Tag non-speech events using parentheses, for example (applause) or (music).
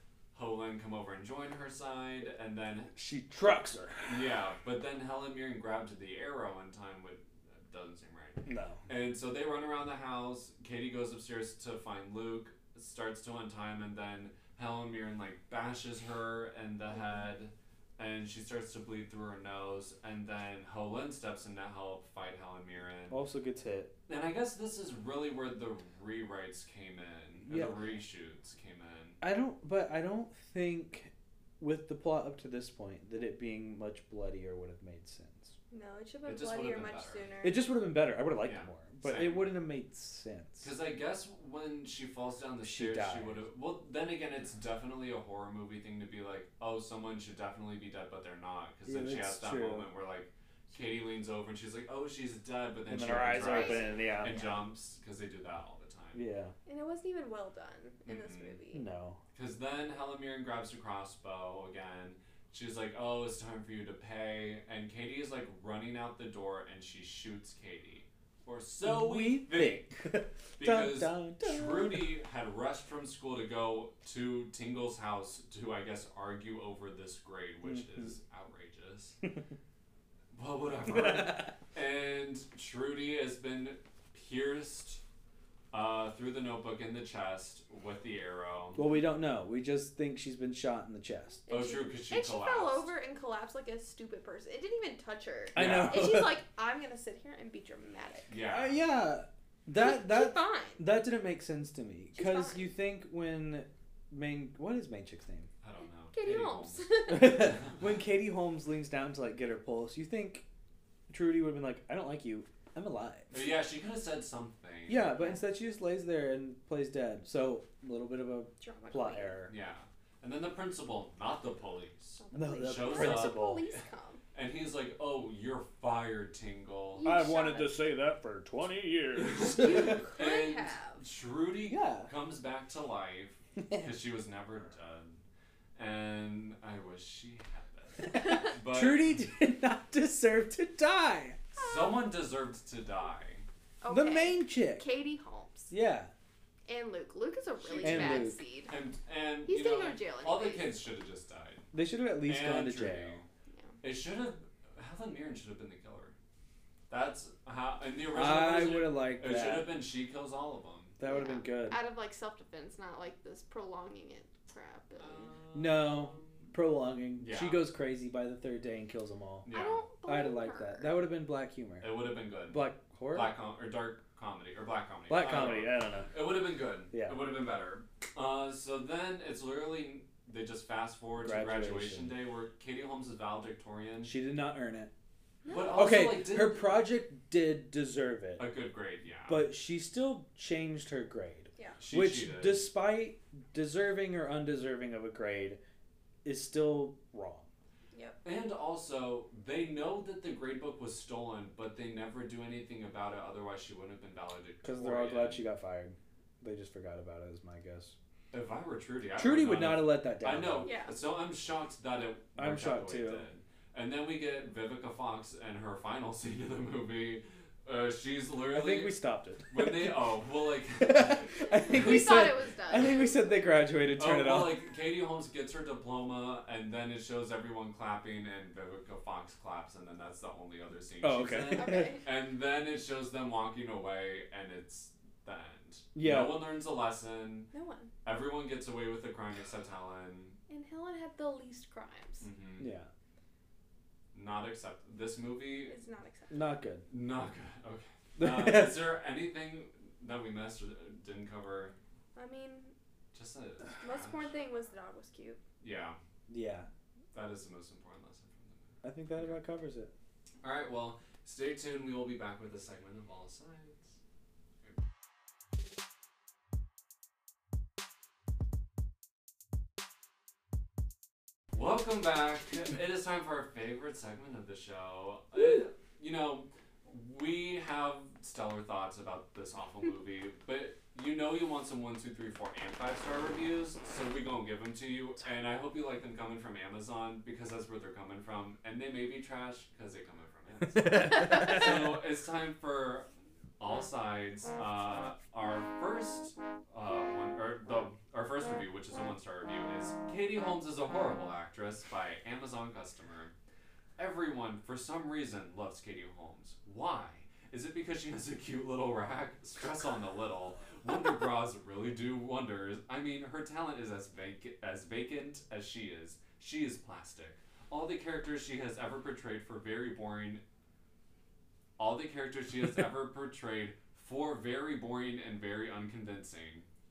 Holen come over and join her side, and then She trucks her. yeah, but then Helen Mirren grabbed the arrow in time, which doesn't seem right. No. And so they run around the house. Katie goes upstairs to find Luke, starts to untie him, and then Helen Mirren like bashes her in the head, and she starts to bleed through her nose. And then Holin steps in to help fight Helen Mirren. Also gets hit. And I guess this is really where the rewrites came in, or Yeah. the reshoots came in. I don't. But I don't think, with the plot up to this point, that it being much bloodier would have made sense. No, it should have It been just would've bloodier been much better. sooner. It just would have been better. I would have liked Yeah. it more, but Same. it wouldn't have made sense. Because I guess when she falls down the She stairs, died. she would have. Well, then again, it's definitely a horror movie thing to be like, oh, someone should definitely be dead, but they're not. Because Yeah, then she that's has that true. moment where, like, Katie leans over and she's like, oh, she's dead, but then And she then her eyes opens eyes. open. Yeah. and jumps. Because they do that all the time. Yeah. and it wasn't even well done in this Mhm. movie. No. Because then Helen Mirren grabs the crossbow again. She's like, oh, it's time for you to pay. And Katie is, like, running out the door and she shoots Katie. Or so we think. (laughs) Because Dun, dun, dun. Trudy had rushed from school to go to Tingle's house to, I guess, argue over this grade, which Mm-hmm. is outrageous. well, (laughs) whatever. and Trudy has been pierced uh, through the notebook in the chest with the arrow. (laughs) Well, we don't know. We just think she's been shot in the chest. Oh, And she- true, because she and she collapsed. fell over and collapsed like a stupid person. It didn't even touch her. I know. Yeah. And she's like, I'm gonna sit here and be dramatic. Yeah. (laughs) Uh, yeah, (laughs) that She- that she's fine. That didn't make sense to me She's because fine. you think when main what is main chick's name? I don't know. Katie Holmes. (laughs) when Katie Holmes leans down to like get her pulse, you think Trudy would have been like, "I don't like you. I'm alive." But Uh, yeah, she could have said something. (laughs) Yeah, but instead she just lays there and plays dead. So a little bit of a Drama plot queen. error. Yeah. And then the principal, not the police. Oh, No, please. the Shows Where did principal. The police (laughs) come. (laughs) And he's like, oh, you're fired, Tingle. You shot- say that for twenty (laughs) years. (laughs) You could and have. Trudy yeah. comes back to life (laughs) because she was never dead. And I wish she (laughs) had that. (laughs) But Trudy did not (laughs) deserve to die. someone deserved to die. The Okay. main chick. Katie Holmes Yeah. and Luke. Luke is a really And bad Luke. seed. And and He's you gonna know, go to jail all the anyways. kids should have just died. They should have at least and gone to Trudy. jail. It should have Helen Mirren should have been the killer. That's how in the original I version, would have liked it should have that. been she kills all of them. That would have been good. Out of like self defense, not like this prolonging it crap. And Oh. No. prolonging. She Yeah. goes crazy by the third day and kills them all. Yeah. I don't blame I'd have liked that. her. That would have been black humor. It would have been good. Black horror? Uh, Black com- or dark comedy or black comedy. Black I don't comedy, know. I don't know. It would have been good. Yeah. It would have been better. Uh, so then it's literally they just fast forward to Graduation. graduation day where Katie Holmes is valedictorian. She did not earn it. No. But oh, also, Okay, like, did her project did deserve it, a good grade, yeah. but she still changed her grade. she which, cheated. despite deserving or undeserving of a grade, is still wrong. and also they know that the grade book was stolen, but they never do anything about it. Otherwise, she wouldn't have been valedictorian. Because they're all glad she got fired. They just forgot about it, is my guess. If I were Trudy, I Trudy would not have let that down. I know. Yeah. So I'm shocked that it. I'm worked out shocked the way it too. did. And then we get Vivica Fox and her final scene of the movie. Uh, she's literally I think we stopped it. when (laughs) they oh well like I think We, we, thought said. it was done. I think we said they graduated. oh Turn it well off. like Katie Holmes gets her diploma and then it shows everyone clapping and Vivica Fox claps and then that's the only other scene. Oh, she's okay. in. (laughs) Okay. And then it shows them walking away and it's the end. Yeah. No one learns a lesson. No one. Everyone gets away with the crime except Helen. And Helen had the least Mm. crimes. hmm yeah, Not except this movie. It's not acceptable. not good. (laughs) Not good. Okay. (laughs) Uh, is there anything that we missed or didn't cover? I mean, Just a the most important thing was the dog was cute. Yeah, yeah, that is the most important lesson from the movie. I think that about covers it. All right, well, stay tuned. We will be back with a segment of all sides. Welcome back. It is time for our favorite segment of the show. It- you know, we have stellar thoughts about this awful movie, but you know you want some one, two, three, four, and five star reviews, so we gonna give them to you. And I hope you like them coming from Amazon because that's where they're coming from, and they may be trash because they're coming from Amazon so it's time for all sides. Uh, our first uh, one, or the our first review, which is a one star review, is Katie Holmes is a horrible actress by Amazon customer. Everyone, for some reason, loves Katie Holmes. Why? Is it because she has a cute little rack? Stress on the little. Wonder bras really do wonders. I mean, her talent is as vac- as vacant as she is. She is plastic. All the characters she has ever portrayed for very boring all the characters she has ever portrayed for very boring and very unconvincing.